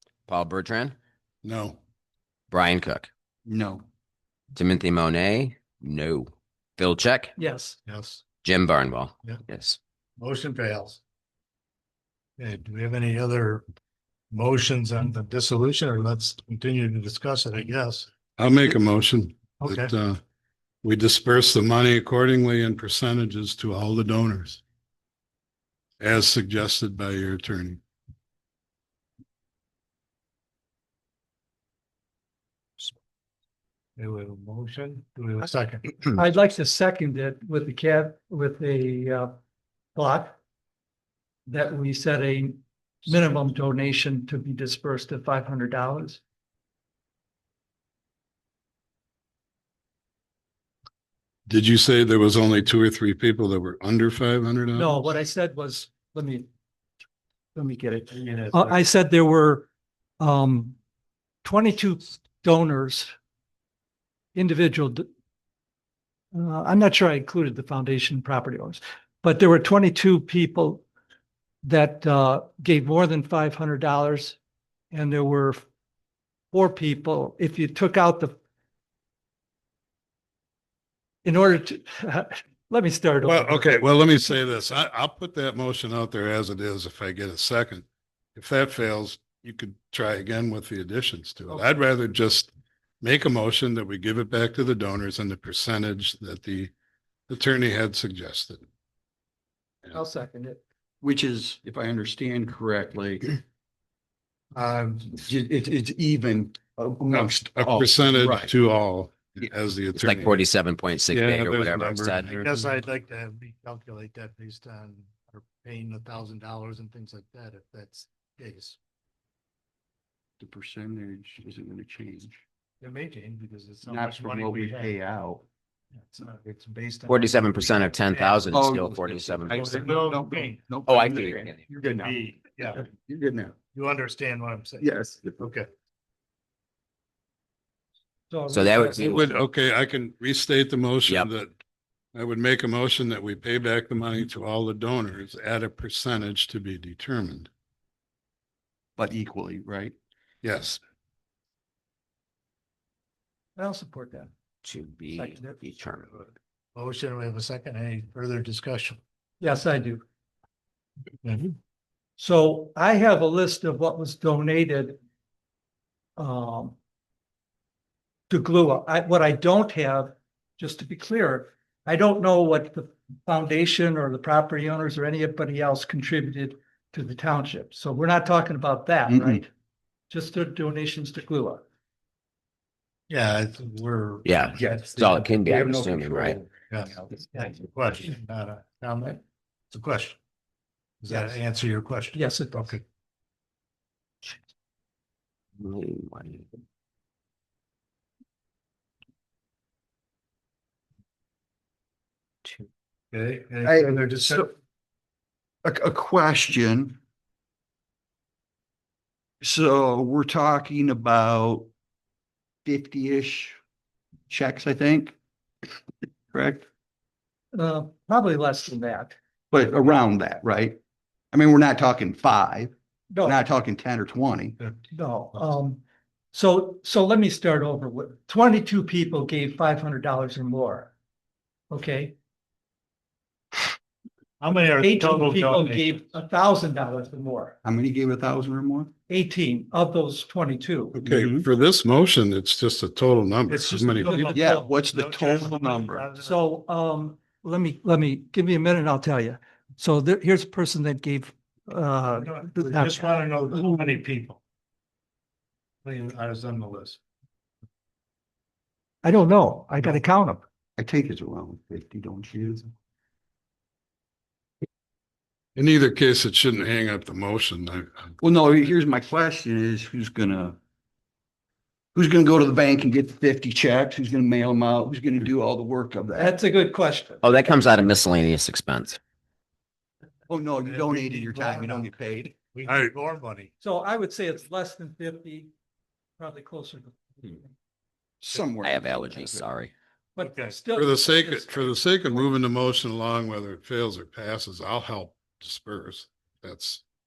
Paul Bertrand, No. Brian Cook, No. Timothy Monet, no. Phil Check, Yes. Yes. Jim Barnwell. Yeah. Yes. Motion fails. Okay, do we have any other motions on the dissolution or let's continue to discuss it, I guess? I'll make a motion Okay, that uh, we disperse the money accordingly in percentages to all the donors. As suggested by your attorney. do we have a motion? Do we have a second? I'd like to second it with the cap, with a uh, block that we set a minimum donation to be dispersed at five hundred dollars. Did you say there was only two or three people that were under five hundred? No, what I said was, let me, let me get it. You know, Uh, I said there were um twenty-two donors, individual. d- Uh, I'm not sure I included the foundation property owners, but there were twenty-two people that uh gave more than five hundred dollars. And there were four people, if you took out the in order to, let me start. over. Well, okay, well, let me say this. I, I'll put that motion out there as it is if I get a second. If that fails, you could try again with the additions to it. I'd rather just make a motion that we give it back to the donors and the percentage that the attorney had suggested. I'll second it. Which is, if I understand correctly, uh, Um, it, it's even. A Oh, a percentage right. to all Yeah. as the It's like attorney. forty-seven point six Yeah, eight or there's whatever I numbers said. there. Yes, I'd like to recalculate that based on our paying a thousand dollars and things like that, if that's the case. The percentage isn't gonna change. It may change because it's. how Not much from money what we have. pay out. It's not- It's based. on- Forty-seven percent of ten thousand is Oh, still it's- forty-seven. I- percent. no, No, no, no, Oh, I no, agree. no, You're good now. Be- Yeah, You're good now. you understand what I'm saying? Yes. Okay. So that would It be- would, okay, I can restate the motion Yep. that I would make a motion that we pay back the money to all the donors at a percentage to be determined. But equally, right? Yes. I'll support that. To be Second. determined. Motion, we have a second, any further discussion? Mm-hmm. Yes, I do. So I have a list of what was donated um, to Glua. I, what I don't have, just to be clear, I don't know what the foundation or the property owners or anybody else contributed to the township. So we're not talking about that, Mm-mm. right? Just the donations to Glua. Yeah, it's- we're. Yeah, yeah, That's all it can We be, have I'm no assuming, right? control. Yeah. Yeah, It's a question, not a comment. It's a question. Does that Yes. answer your question? Yes, it does. Okay. Okay, any I- further So, discussion? a, a question. So we're talking about fifty-ish checks, I think, correct? Uh, probably less than that. But around that, right? I mean, we're not talking five, we're No, not talking ten or twenty. no. Um, so, so let me start over with twenty-two people gave five hundred dollars or more. Okay? How many are total Eighteen people donations? gave a thousand dollars or more, How many gave a thousand or more? eighteen of those twenty-two. Okay, Mhm. for this motion, it's just a total number. It's How just a many- total- Yeah, what's the No change. total number? So, um, let me, let me, give me a minute, I'll tell you. So there, here's a person that gave, uh, No, we Just want to know how many people. Please, I was on the list. I don't know, I gotta count them. I think it's around fifty, don't you? In either case, it shouldn't hang up the motion. I, I- Well, no, here's my question is who's gonna? Who's gonna go to the bank and get the fifty checks? Who's gonna mail them out? Who's gonna do all the work of that? That's a good question. Oh, that comes out of miscellaneous expense. Oh, no, you donated your time, you don't get paid. We I- need more money. So I would say it's less than fifty, probably closer to. Somewhere. I have allergies, sorry. But Okay. still. For the sake, of it's- for the sake of moving the motion along, whether it fails or passes, I'll help disperse. That's.